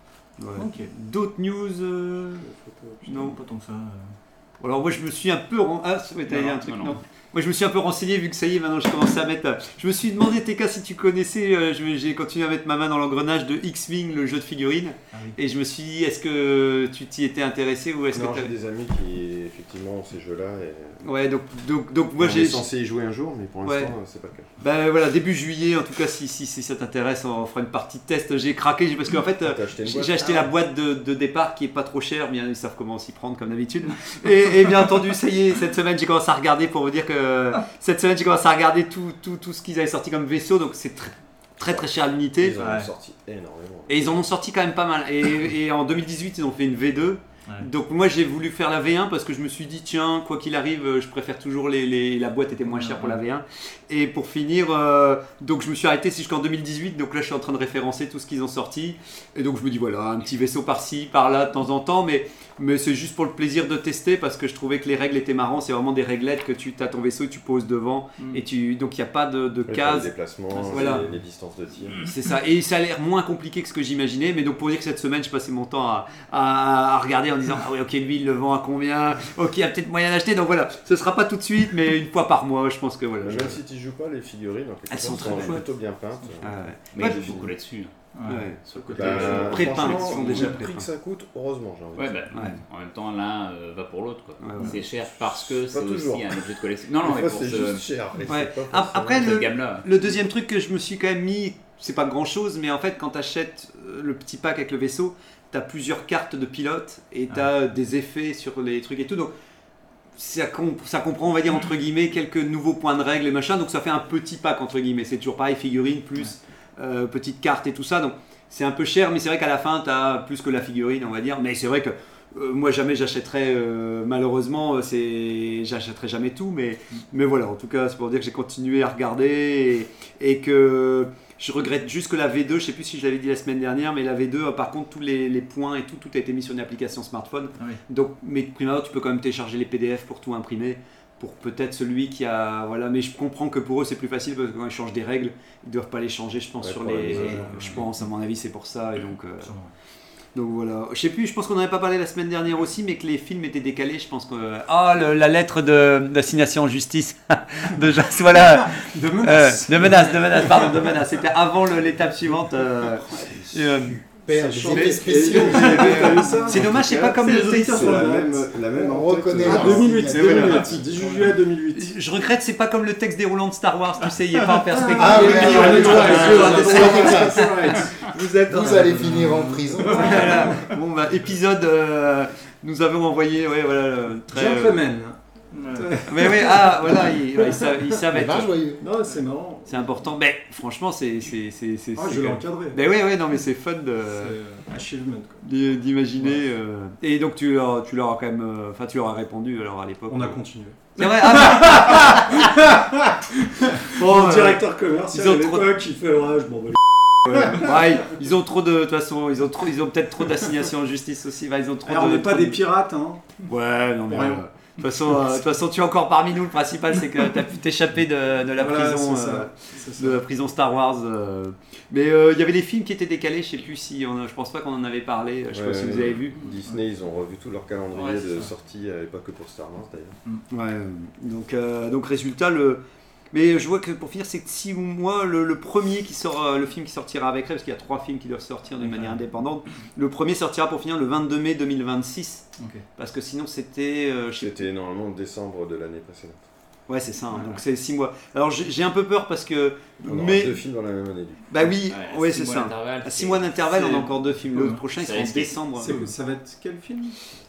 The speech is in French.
ouais. Ok. D'autres news euh, Non, pas tant que ça. euh, Alors moi je me suis un peu ren- ah, ça va être Non, un non, truc non, non, non. Moi je me suis un peu renseigné vu que ça y est maintenant je commence à mettre. euh, Je me suis demandé TK si tu connaissais. euh, je vais- J'ai continué à mettre ma main dans l'engrenage de X-wing le jeu de figurines et je me suis dit est-ce que tu t'y étais intéressé ou est-ce que Non, t'as- j'ai des amis qui, effectivement, ont ces jeux-là. et- Ouais donc donc donc moi On j'ai est censé y jouer un jour, mais pour Ouais. l'instant, euh, c'est pas le cas. Bah voilà, début juillet, en tout cas, si, si, si ça t'intéresse, on fera une partie de test. J'ai craqué j'ai- parce qu'en fait, euh, acheté une j'ai boîte j'ai acheté Ah la boîte de, de départ qui est pas trop chère, bien ils savent comment s'y prendre comme d'habitude. Et, et bien entendu, ça y est, cette semaine j'ai commencé à regarder pour vous dire que cette semaine j'ai commencé à regarder tout, tout, tout ce qu'ils avaient sorti comme vaisseau, donc c'est très très très cher à l'unité. Ils en ont sorti énormément. Et ils en ont sorti quand même pas mal. Et, et en 2018, ils ont fait une V2. Donc moi j'ai voulu faire la V1 parce que je me suis dit tiens quoi qu'il arrive euh, je préfère toujours les, les- la boîte était moins chère pour la V1 et pour finir euh, donc je me suis arrêté c'est jusqu'en 2018 donc là je suis en train de référencer tout ce qu'ils ont sorti et donc je me dis voilà un petit vaisseau par-ci par-là de temps en temps mais mais c'est juste pour le plaisir de tester parce que je trouvais que les règles étaient marrantes c'est vraiment des réglettes que tu as ton vaisseau et tu poses devant Mm. et tu donc il n'y a pas de, de Ouais, cases Les déplacements, Voilà. les, les distances de tir. C'est ça, et ça a l'air moins compliqué que ce que j'imaginais, mais donc pour dire que cette semaine, je passais mon temps à, à- à regarder en disant Ah oui, ok, lui il le vend à combien Ok, il y a peut-être moyen d'acheter, donc voilà, ce sera pas tout de suite, mais une fois par mois, je pense que voilà. Mais Même si tu joues pas, les figurines, en quelque Elles sont sorte, très chouettes. plutôt bien peintes. Mais ils jouent beaucoup là-dessus. hein. Ouais. Ouais. Sur le côté. Bah, euh, Prépeintes, franchement, ils sont vu déjà le prix que prépeintes. ça coûte, heureusement, j'ai envie de Ouais, dire. bah, en même temps, l'un euh, va pour l'autre. quoi. ouais. C'est cher parce que Pas c'est toujours. aussi un objet de collection. Non, non, Des mais fois, pour c'est ce- juste cher, mais Ouais. c'est pas Ap- forcément Après, cette le, gamme-là. le deuxième truc que je me suis quand même mis, c'est pas grand chose, mais en fait, quand t'achètes euh, le petit pack avec le vaisseau, t'as plusieurs cartes de pilote et Ah. t'as euh, des effets sur les trucs et tout. Donc, ça, comp- ça comprend, on va dire, entre guillemets, quelques nouveaux points de règle et machin. Donc, ça fait un petit pack, entre guillemets. C'est toujours pareil, figurine plus euh, petite carte et tout ça. Donc, c'est un peu cher, mais c'est vrai qu'à la fin, t'as plus que la figurine, on va dire. Mais c'est vrai que. euh, moi jamais j'achèterais euh, malheureusement euh, c'est j'achèterais jamais tout mais mais voilà, en tout cas, c'est pour dire que j'ai continué à regarder et, et que je regrette juste que la V2, je sais plus si je l'avais dit la semaine dernière, mais la V2, euh, par contre, tous les, les points et tout, tout a été mis sur une application smartphone. Ah oui. Donc, mais de prime abord, tu peux quand même télécharger les PDF pour tout imprimer. Pour peut-être celui qui a. Voilà, mais je comprends que pour eux c'est plus facile parce que quand ils changent des règles, ils doivent pas les changer, je pense, Ouais, sur pour les. les- je pense, à mon avis, c'est pour ça. Et donc. euh, donc voilà, je sais plus, je pense qu'on n'en avait pas parlé la semaine dernière aussi, mais que les films étaient décalés. Je pense que. Ah, le- la lettre de d'assignation en justice de Jean- voilà. De menace. Euh, de menace, de menace, pardon, de menace. C'était avant le- l'étape suivante. euh, et, euh, Père, c'est des chaud. effets spéciaux. C'est dommage, c'est pas comme C'est le juste Texas. sur la la même On reconnaît Ah, leur 2008, signature. 2008, 10 juillet 2008. Je regrette, c'est pas comme le texte déroulant de Star Wars, tu sais, il n'y a pas en perspective. Ah oui, oui, oui, oui, oui, oui, oui, Vous êtes Vous allez finir en prison. Voilà. Bon bah épisode, euh, nous avons envoyé, ouais voilà, le- très. euh, Gentlemen, Ouais. Mais oui, ah, voilà, ils, ils savent, ils savent Mais être. ben, joyeux. Non, c'est marrant. C'est important. Mais franchement, c'est. c'est, c'est, c'est Ah, c'est je l'ai quand- euh, encadré. Mais oui, oui, Ben non, mais c'est fun de. C'est euh, achievement. Quoi. d'i- D'imaginer. euh, Et donc, tu leur, tu leur as quand même. euh, Enfin, tu leur as répondu alors à l'époque. On a euh, continué. C'est vrai, ah, bah. le Bon, euh, directeur commercial ils ont à trop- l'époque, il fait Ouais, je m'en bats les Ouais, ils- ils ont trop de. De toute façon, ils ont, trop, ils ont peut-être trop d'assignations en justice aussi. Bah, ils ont trop Alors, on de. n'est pas trop des de- pirates, hein. Ouais, non, mais. Pour rien. euh, De toute façon, euh, de toute façon, tu es encore parmi nous. Le principal, c'est que tu as pu t'échapper de, de la Voilà, prison, c'est ça. euh, C'est de la prison Star Wars. euh. Mais euh, il y avait les films qui étaient décalés. Je sais plus si, on, a- je pense pas qu'on en avait parlé. euh, Je sais pas Ouais, si vous ouais. avez vu. Disney, ils ont revu tout leur calendrier Ouais, c'est de ça. sortie, euh, et pas que pour Star Wars d'ailleurs. Ouais, euh, donc, euh, donc résultat, le... mais je vois que pour finir, c'est que si moi, le, le premier qui sort, euh, le film qui sortira avec Ray, parce qu'il y a trois films qui doivent sortir de manière indépendante, le premier sortira pour finir le 22 mai 2026. Ok. Parce que sinon, c'était. euh, je sais- C'était normalement en décembre de l'année précédente. ouais, c'est ça, hein, donc c'est six mois. Alors j'ai j'ai un peu peur parce que. On aura mais... deux films dans la même année du coup. Bah oui, Ouais, ouais, à c'est six mois ça. d'intervalle, À six c'est- mois d'intervalle, on c'est- a encore deux films. Le Ouais. prochain, il C'est sera en risqué. décembre. C'est- Ça va être quel film